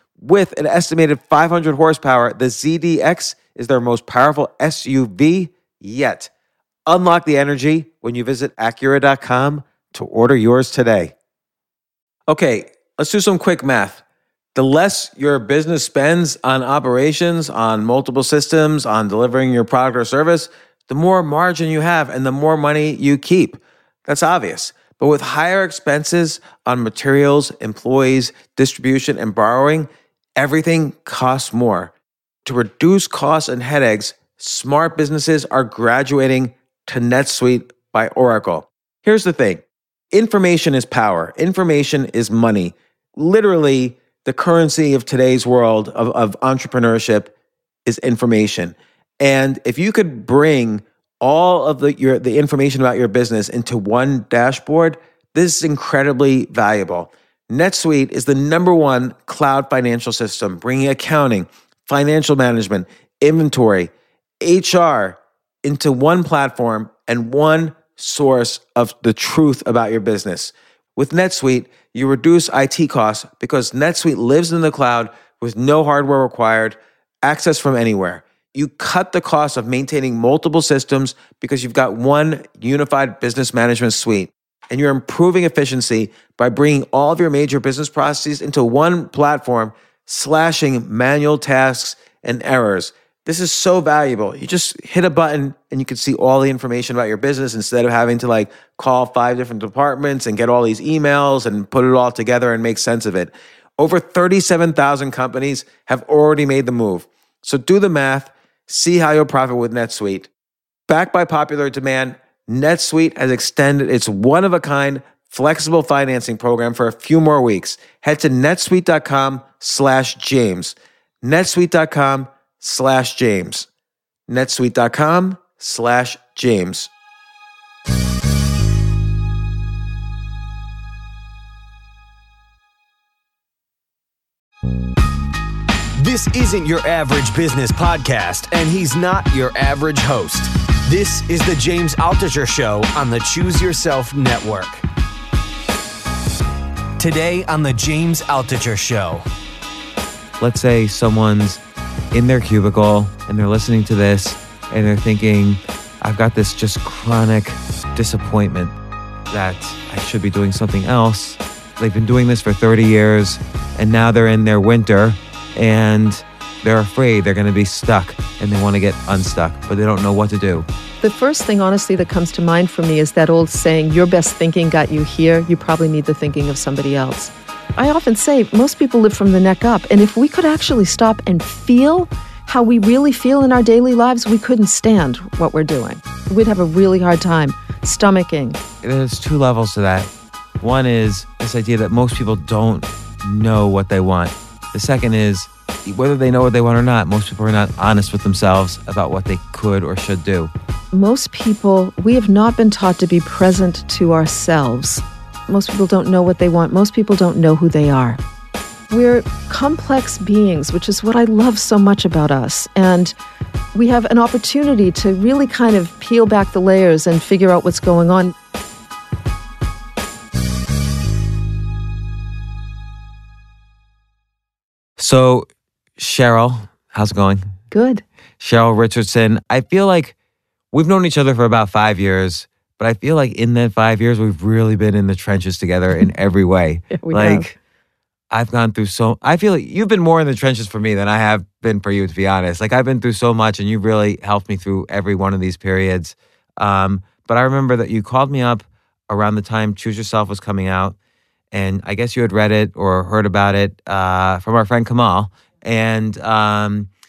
with an estimated 500 horsepower. The ZDX is their most powerful SUV yet. Unlock the energy when you visit Acura.com to order yours today. Okay, let's do some quick math. The less your business spends on operations, on multiple systems, on delivering your product or service, the more margin you have and the more money you keep. That's obvious. But with higher expenses on materials, employees, distribution, and borrowing, everything costs more. To reduce costs and headaches, smart businesses are graduating to NetSuite by Oracle. Here's the thing information is power, information is money. Literally, the currency of today's world of, of entrepreneurship is information. And if you could bring all of the your the information about your business into one dashboard, this is incredibly valuable. NetSuite is the number one cloud financial system, bringing accounting, financial management, inventory, HR into one platform and one source of the truth about your business. With NetSuite, you reduce IT costs because NetSuite lives in the cloud with no hardware required, access from anywhere. You cut the cost of maintaining multiple systems because you've got one unified business management suite. And you're improving efficiency by bringing all of your major business processes into one platform, slashing manual tasks and errors. This is so valuable. You just hit a button and you can see all the information about your business instead of having to like call five different departments and get all these emails and put it all together and make sense of it. Over 37,000 companies have already made the move. So do the math, see how you'll profit with NetSuite. Backed by popular demand, NetSuite has extended its one of a kind flexible financing program for a few more weeks. Head to netsuite.com slash James. netsuite.com slash James. netsuite.com slash James. This isn't your average business podcast, and he's not your average host. This is the James Altucher Show on the Choose Yourself Network. Today on the James Altucher Show. Let's say someone's in their cubicle and they're listening to this and they're thinking, I've got this just chronic disappointment that I should be doing something else. They've been doing this for 30 years and now they're in their winter and they're afraid they're going to be stuck and they want to get unstuck, but they don't know what to do. The first thing, honestly, that comes to mind for me is that old saying, Your best thinking got you here. You probably need the thinking of somebody else. I often say most people live from the neck up. And if we could actually stop and feel how we really feel in our daily lives, we couldn't stand what we're doing. We'd have a really hard time stomaching. There's two levels to that. One is this idea that most people don't know what they want. The second is whether they know what they want or not, most people are not honest with themselves about what they could or should do. Most people, we have not been taught to be present to ourselves. Most people don't know what they want. Most people don't know who they are. We're complex beings, which is what I love so much about us. And we have an opportunity to really kind of peel back the layers and figure out what's going on. So, Cheryl, how's it going? Good. Cheryl Richardson, I feel like we've known each other for about five years. But I feel like in that five years, we've really been in the trenches together in every way. Yeah, we like, have. I've gone through so. I feel like you've been more in the trenches for me than I have been for you, to be honest. Like I've been through so much, and you really helped me through every one of these periods. Um, but I remember that you called me up around the time Choose Yourself was coming out, and I guess you had read it or heard about it uh, from our friend Kamal, and um,